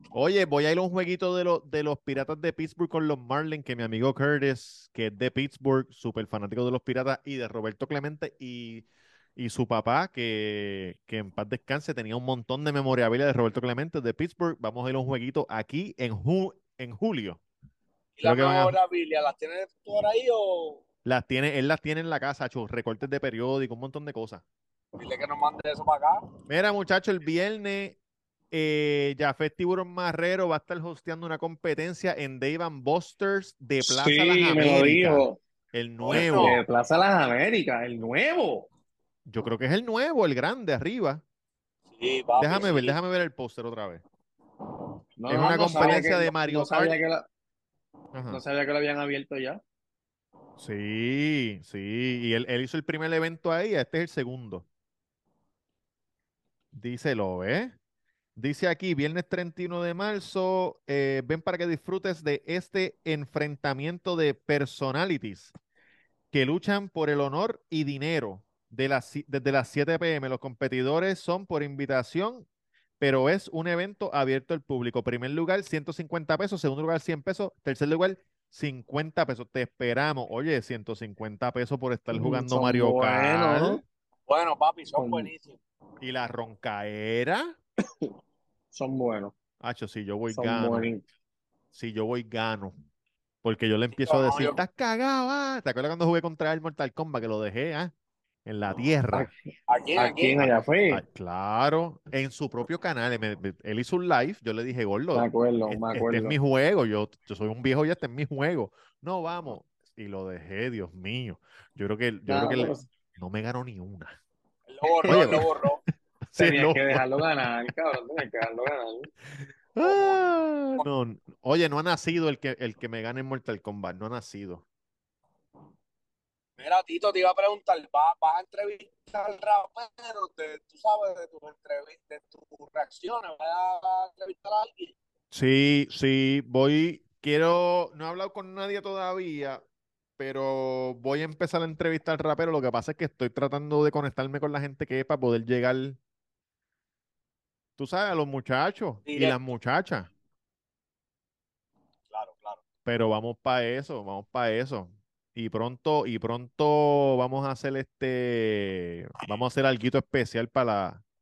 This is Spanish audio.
Oye, voy a ir a un jueguito de, los de los Piratas de Pittsburgh con los Marlins, que mi amigo Curtis, que es de Pittsburgh, súper fanático de los Piratas, y de Roberto Clemente y, y su papá, que, que en paz descanse, tenía un montón de memorabilia de Roberto Clemente de Pittsburgh. Vamos a ir a un jueguito aquí en, ju- en julio. ¿Y la Creo que van a- memorabilia las tienes tú ahora ahí o...? Las tiene, él las tiene en la casa, chus, recortes de periódico, un montón de cosas. Dile que nos mande eso para acá. Mira, muchacho, el viernes eh, Jafet Tiburón Marrero va a estar hosteando una competencia en Dave and Busters de Plaza Sí, Las me lo Américas. dijo. eh, El Oye, nuevo. De Plaza Las Américas, el nuevo. Yo creo que es el nuevo, el grande arriba. Sí, papi, Déjame sí. ver, déjame ver el póster otra vez. No, Es no, una no sabía competencia que- de no- Mario Ah. no sabía Kart. que la- Ajá. no sabía que lo habían abierto ya. Sí, sí. Y él, él hizo el primer evento ahí, este es el segundo. Díselo, ¿eh? Dice aquí, viernes 31 de marzo, eh, ven para que disfrutes de este enfrentamiento de personalities que luchan por el honor y dinero de las si- desde las 7 pm. Los competidores son por invitación, pero es un evento abierto al público. Primer lugar, 150 pesos, segundo lugar, 100 pesos, tercer lugar, 50 pesos. Te esperamos. Oye, 150 pesos por estar Mm, jugando son Mario Kart. buenos. Bueno, papi, son Con- buenísimos. Y la roncaera. Son buenos, Hacho, si yo voy son gano. buenos. Si yo voy gano. Porque yo le empiezo a no, decir, yo- estás cagado, ah". ¿Te acuerdas cuando jugué contra el Mortal Kombat que lo dejé, ah? en la tierra. ¿A quién? ¿A quién allá fue? Ah, claro, en su propio canal. Él, me- me- él hizo un live, yo le dije, Gordo, Ah, Me este, acuerdo, me este es acuerdo. mi juego, yo, yo soy un viejo ya, este es mi juego. No, vamos. Y lo dejé, Dios mío. Yo creo que, yo creo Ah, que le- pero no me ganó ni una. Lo borró, Oye, lo borró. Sí, tenías no. que dejarlo ganar, cabrón, tenías que dejarlo ganar. Ah, no, n- Oye, no ha nacido el que, el que me gane en Mortal Kombat, no ha nacido. Mira, Tito, te iba a preguntar, ¿va- ¿vas, a entrevistar al rapero? De, tú sabes, de tus entrevi- de tus reacciones, ¿vas a entrevistar a alguien? Sí, sí, voy, quiero, no he hablado con nadie todavía, pero voy a empezar a entrevistar al rapero. Lo que pasa es que estoy tratando de conectarme con la gente que es para poder llegar, tú sabes, a los muchachos y las Directo. muchachas. Claro, claro. Pero vamos para eso, vamos para eso. Y pronto, y pronto vamos a hacer este, vamos a hacer alguito especial para la,